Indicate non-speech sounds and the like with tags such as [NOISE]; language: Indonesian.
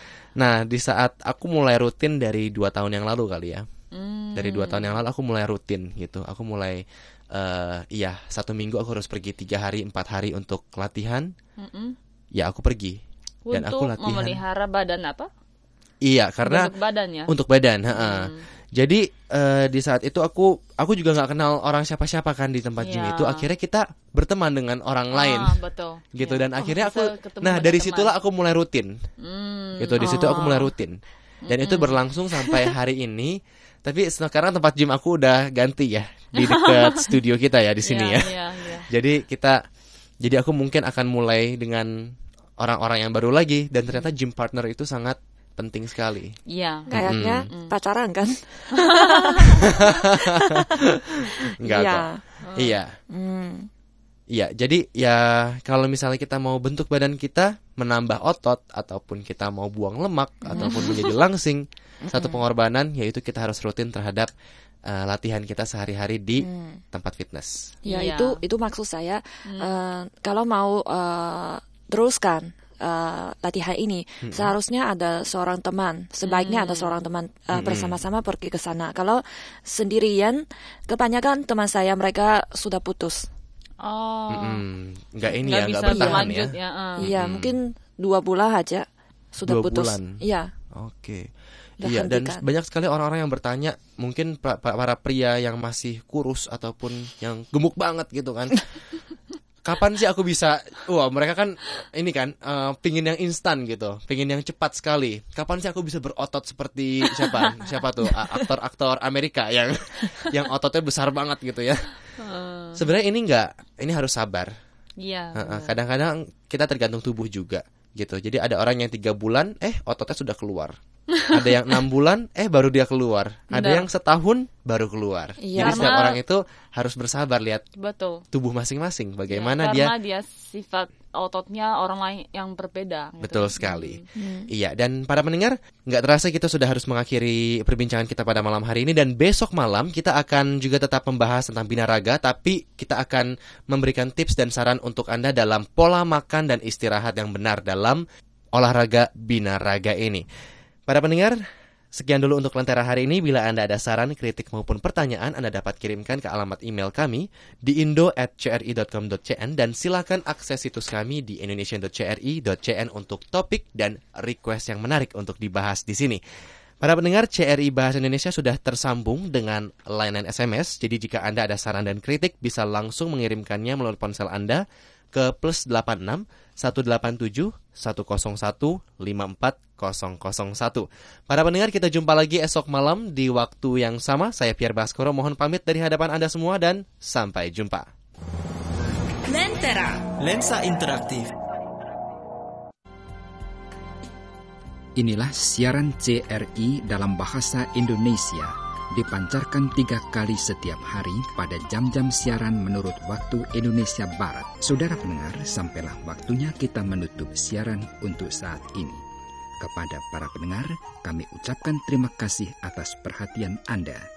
Nah, di saat aku mulai rutin dari dua tahun yang lalu kali ya, Mm. dari dua tahun yang lalu aku mulai rutin gitu aku mulai eh iya satu minggu aku harus pergi tiga hari empat hari untuk latihan Mm-mm. ya aku pergi dan Untuk aku latihan memelihara badan apa? iya karena Bentuk badan ya. untuk badan heeh. Hmm. Jadi eh, di saat itu aku aku juga nggak kenal orang siapa-siapa kan di tempat gym Iya. itu akhirnya kita berteman dengan orang lain Ah, betul. gitu Iya. dan Oh, akhirnya aku nah dari teman. situlah aku mulai rutin Hmm. gitu di situ aku Oh. mulai rutin dan itu berlangsung sampai hari ini tapi sekarang tempat gym aku udah ganti ya di dekat [LAUGHS] studio kita ya di sini Iya, ya Iya, iya. jadi kita jadi aku mungkin akan mulai dengan orang-orang yang baru lagi dan ternyata gym partner itu sangat penting sekali Iya. Kayaknya pacaran kan? [LAUGHS] enggak Iya. kok iya Hmm. Iya, jadi ya kalau misalnya kita mau bentuk badan kita menambah otot ataupun kita mau buang lemak ataupun menjadi langsing, satu pengorbanan yaitu kita harus rutin terhadap eh, latihan kita sehari-hari di tempat fitness. Ya Iya. itu itu maksud saya eh, kalau mau eh, teruskan eh, latihan ini seharusnya ada seorang teman sebaiknya ada seorang teman eh, bersama-sama pergi ke sana. Kalau sendirian kebanyakan teman saya mereka sudah putus. Oh. Mm, nggak ini Nggak ya, nggak bisa bertahan ya. ya. ah. Iya mungkin dua bulan aja sudah Dua putus. bulan. Iya. Oke. Udah Iya dan banyak sekali orang-orang yang bertanya, mungkin pa- pa- para pria yang masih kurus ataupun yang gemuk banget gitu kan. [LAUGHS] Kapan sih aku bisa? Wah mereka kan ini kan eh, pingin yang instan gitu, pingin yang cepat sekali. Kapan sih aku bisa berotot seperti siapa? Siapa tuh aktor-aktor Amerika yang yang ototnya besar banget gitu ya? Sebenarnya ini enggak, ini harus sabar. Iya. Kadang-kadang kita tergantung tubuh juga gitu. Jadi ada orang yang tiga bulan, eh ototnya sudah keluar. Ada yang enam bulan, eh baru dia keluar. Ada Benar. yang setahun baru keluar. Iya. Jadi setiap orang itu harus bersabar lihat Betul. tubuh masing-masing. Ya, Bagaimana dia karena dia sifat ototnya orang lain yang berbeda. gitu. Betul sekali. Iya, dan para pendengar, nggak terasa kita sudah harus mengakhiri perbincangan kita pada malam hari ini dan besok malam kita akan juga tetap membahas tentang binaraga, tapi kita akan memberikan tips dan saran untuk Anda dalam pola makan dan istirahat yang benar dalam olahraga binaraga ini. Para pendengar, Sekian dulu untuk Lentera hari ini. Bila Anda ada saran, kritik maupun pertanyaan, Anda dapat kirimkan ke alamat email kami di indo@cri.com.cn dan silakan akses situs kami di indonesian.cri.cn untuk topik dan request yang menarik untuk dibahas di sini. Para pendengar CRI Bahasa Indonesia sudah tersambung dengan layanan SMS. Jadi jika Anda ada saran dan kritik bisa langsung mengirimkannya melalui ponsel Anda ke plus 86 187 101 54001. Para pendengar kita jumpa lagi esok malam di waktu yang sama. Saya Pierre Baskoro mohon pamit dari hadapan Anda semua dan sampai jumpa. Lensa interaktif. Inilah siaran CRI dalam bahasa Indonesia dipancarkan tiga kali setiap hari pada jam-jam siaran menurut waktu Indonesia Barat. Saudara pendengar, sampailah waktunya kita menutup siaran untuk saat ini. Kepada para pendengar, kami ucapkan terima kasih atas perhatian Anda.